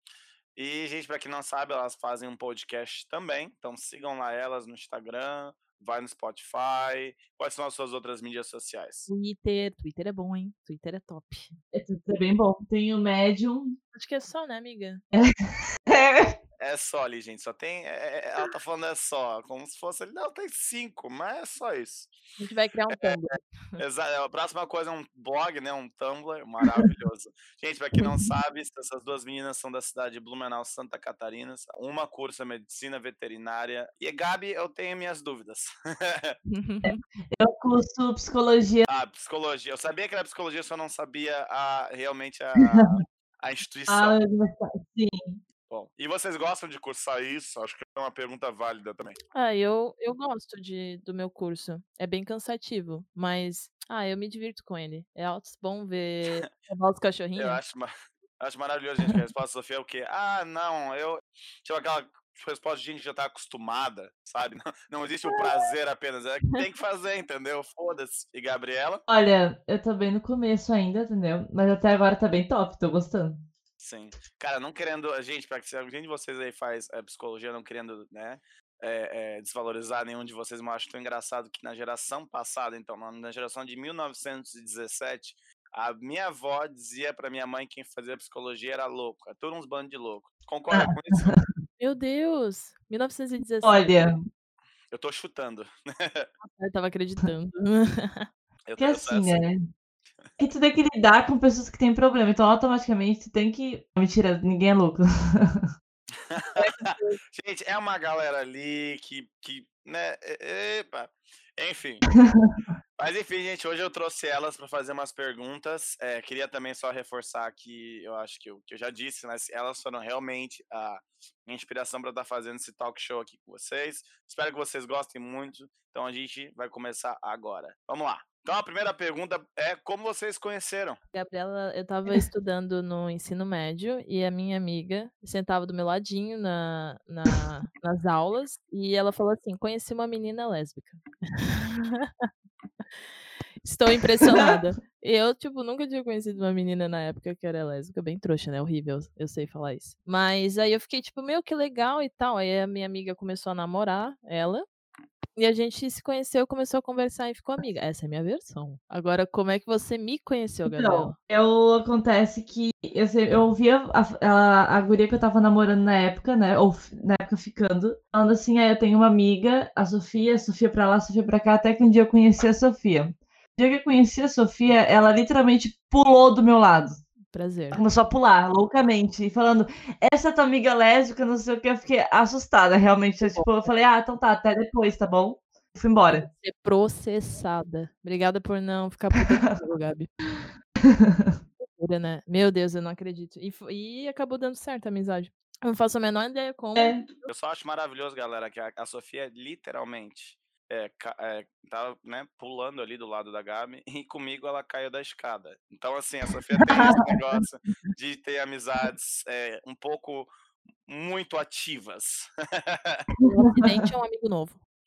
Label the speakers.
Speaker 1: E, gente, para quem não sabe, elas fazem um podcast também. Então sigam lá elas no Instagram, vai no Spotify. Quais são as suas outras mídias sociais?
Speaker 2: Twitter. Twitter é bom, hein? Twitter é top.
Speaker 3: é tudo bem bom. Tem o Medium.
Speaker 2: Acho que é só, né, amiga?
Speaker 3: É,
Speaker 1: É só ali, gente. Só tem. é- é- ela tá falando é só, como se fosse ali. Não, tem cinco, mas é só isso.
Speaker 2: A gente vai criar um Tumblr.
Speaker 1: Exato. A próxima coisa é um blog, né? Um Tumblr maravilhoso. Gente, pra quem não sabe, essas duas meninas são da cidade de Blumenau, Santa Catarina. Uma cursa medicina veterinária. E Gabi, eu tenho minhas dúvidas.
Speaker 3: eu curso psicologia.
Speaker 1: Ah, psicologia. Eu sabia que era psicologia, só não sabia a, realmente a, a instituição.
Speaker 3: Ah, universidade. Sim.
Speaker 1: Bom, e vocês gostam de cursar isso? Acho que é uma pergunta válida também.
Speaker 2: ah, eu, eu gosto de, do meu curso. É bem cansativo, mas. Ah, eu me divirto com ele. É alto bom ver os
Speaker 1: Eu
Speaker 2: cachorrinhos.
Speaker 1: acho, ma- acho maravilhoso, gente, que a resposta da Sofia é o quê? Ah, não, eu. Tipo aquela resposta de gente que já tá acostumada, sabe? Não, não existe o prazer apenas, é que tem que fazer, entendeu? Foda-se. E Gabriela?
Speaker 3: Olha, eu tô bem no começo ainda, entendeu? Mas até agora tá bem top, tô gostando.
Speaker 1: Sim. Cara, não querendo. Gente, para que se alguém de vocês aí faz é, psicologia, não querendo, né? é, é, desvalorizar nenhum de vocês, mas eu acho tão engraçado que na geração passada, então, na, geração de 1917, a minha avó dizia pra minha mãe que quem fazia psicologia era louco. É tudo uns bandos de louco. Concorda com isso?
Speaker 2: Meu Deus! 1917.
Speaker 3: Olha,
Speaker 1: Eu tô chutando.
Speaker 2: Eu tava acreditando.
Speaker 1: Eu,
Speaker 3: que assim,
Speaker 1: assim.
Speaker 3: né? Que tu tem que lidar com pessoas que têm problema, então automaticamente tu tem que. Mentira, ninguém é louco.
Speaker 1: Gente, é uma galera ali que, que né, e- epa, enfim. Mas enfim, gente, hoje eu trouxe elas para fazer umas perguntas. É, queria também só reforçar que eu acho que eu, que eu já disse, mas elas foram realmente a minha inspiração para estar fazendo esse talk show aqui com vocês. Espero que vocês gostem muito. Então a gente vai começar agora. Vamos lá. Então a primeira pergunta é como vocês conheceram?
Speaker 2: Gabriela, eu tava estudando no ensino médio e a minha amiga sentava do meu ladinho na, na- nas aulas e ela falou assim: conheci uma menina lésbica. Estou impressionada. Eu, tipo, nunca tinha conhecido uma menina na época que era lésbica, bem trouxa, né? Horrível, eu sei falar isso. Mas aí eu fiquei, tipo, meu, que legal e tal. Aí a minha amiga começou a namorar ela. E a gente se conheceu, começou a conversar e ficou amiga. Essa é a minha versão. Agora, como é que você me conheceu, Gabriela?
Speaker 3: Então, eu acontece que eu, eu ouvia a, a, a guria que eu tava namorando na época, né? Ou na época ficando, falando assim, aí eu tenho uma amiga, a Sofia, a Sofia pra lá, a Sofia pra cá, até que um dia eu conheci a Sofia. O dia que eu conheci a Sofia, ela literalmente pulou do meu lado.
Speaker 2: Prazer.
Speaker 3: Ela começou a pular loucamente, e falando, essa é tua amiga lésbica, não sei o que, eu fiquei assustada, realmente. Eu, tipo, eu falei, ah, então tá, até depois, tá bom? Fui embora.
Speaker 2: Ser processada. Obrigada por não ficar puta comigo, Gabi. Né? Meu Deus, eu não acredito. E, e acabou dando certo a amizade. Eu não faço a menor ideia como.
Speaker 3: É,
Speaker 1: Eu só acho maravilhoso, galera, que a, a Sofia literalmente é, é, tá né, pulando ali do lado da Gabi e comigo ela caiu da escada. Então, assim, a Sofia tem esse negócio de ter amizades é, um pouco muito ativas.
Speaker 2: Um acidente é um amigo novo.